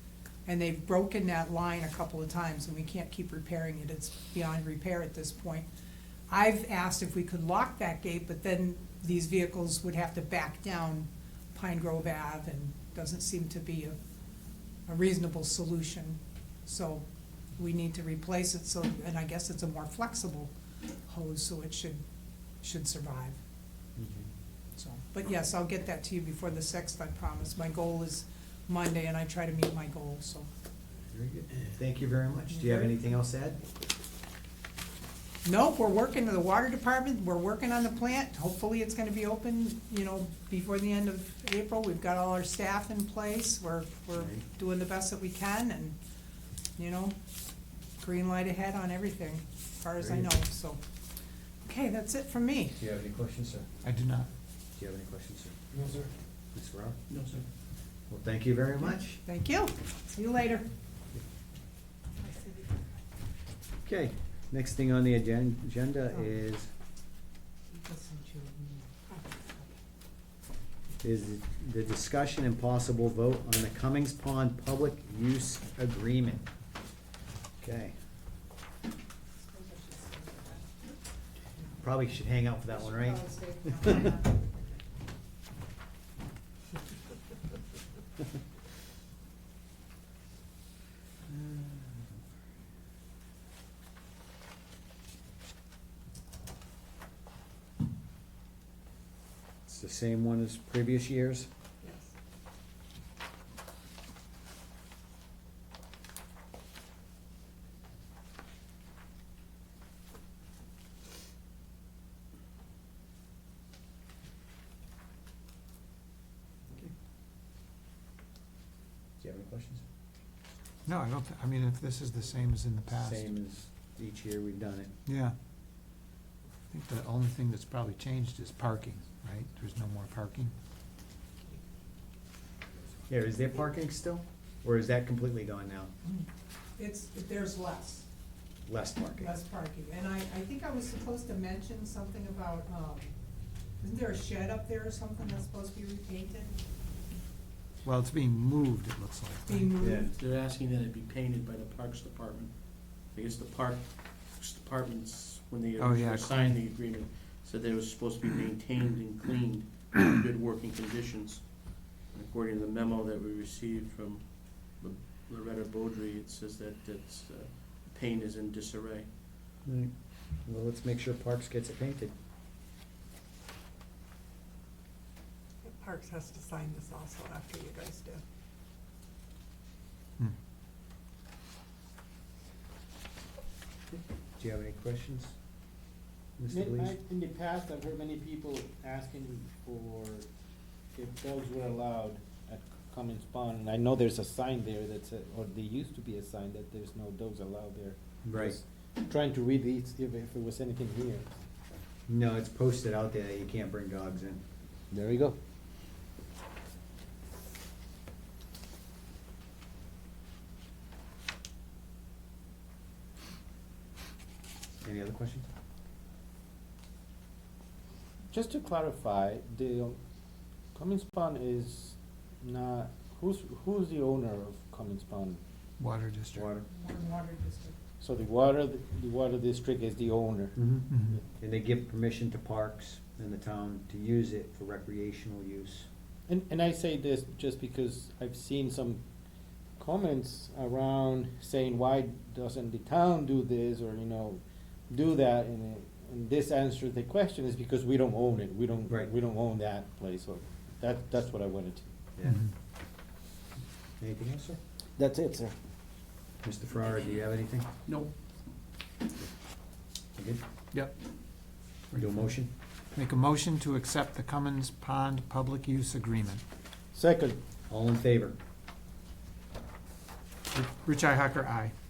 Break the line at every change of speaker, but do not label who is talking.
And they've broken that line a couple of times, and we can't keep repairing it, it's beyond repair at this point. I've asked if we could lock that gate, but then these vehicles would have to back down Pine Grove Ave, and doesn't seem to be a, a reasonable solution. So we need to replace it, so, and I guess it's a more flexible hose, so it should, should survive. So, but yes, I'll get that to you before the sixth, I promise. My goal is Monday, and I try to meet my goal, so.
Very good. Thank you very much. Do you have anything else to add?
Nope, we're working to the water department, we're working on the plant. Hopefully, it's gonna be open, you know, before the end of April. We've got all our staff in place, we're, we're
Right.
doing the best that we can, and, you know, green light ahead on everything, as far as I
Great.
know, so. Okay, that's it from me.
Do you have any questions, sir?
I do not.
Do you have any questions, sir?
No, sir.
Ms. Rowe?
No, sir.
Well, thank you very much.
Thank you, see you later.
Okay, next thing on the agen- agenda is, is the discussion and possible vote on the Cummings Pond Public Use Agreement. Okay, probably should hang out for that one, right? It's the same one as previous years? Do you have any questions?
No, I don't, thi- I mean, if this is the same as in the past.
Same as each year we've done it.
Yeah. I think the only thing that's probably changed is parking, right? There's no more parking.
Yeah, is there parking still, or is that completely gone now?
It's, there's less.
Less parking?
Less parking, and I, I think I was supposed to mention something about, um, isn't there a shed up there or something that's supposed to be repainted?
Well, it's being moved, it looks like. right?
Being moved?
They're asking that it be painted by the Parks Department. I guess the Parks Departments, when they
Oh, yeah,
originally signed the agreement, said that it was supposed to be maintained and cleaned in good working conditions. And According to the memo that we received from Lo- Loretta Beaudry, it says that it's, uh, paint is in disarray.
Right. Well, let's make sure Parks gets it painted.
Parks has to sign this also after you guys do.
Hmm.
Do you have any questions? Mr.
In,
Belize?
I- in the past, I've heard many people asking for if dogs were allowed at Cummins Pond. And I know there's a sign there that said, or there used to be a sign that there's no dogs allowed there.
Right,
Just Trying to read these, if, if it was anything here.
no, it's posted out there that you can't bring dogs in.
There you go.
Any other questions?
Just to clarify, the um, Cummins Pond is not, who's, who's the owner of Cummins Pond?
Water district.
Water?
Water district.
So the water, the water district is the owner.
Mm-hmm.
Mhm.
And they give permission to Parks and the town to use it for recreational use.
And, and I say this just because I've seen some comments around saying, why doesn't the town do this or, you know, do that? And, it- and this answers the question is because we don't own it. We don't,
Right.
we don't own that place. So that, that's what I wanted to.
Yeah.
Mhm.
Anything else, sir?
That's it, sir.
Mr. Ferrara, do you have anything?
No.
You
Yep.
good? Do a motion?
Make a motion to accept the Cummins Pond Public Use Agreement.
Second,
All in favor?
Rich Ihacker, aye.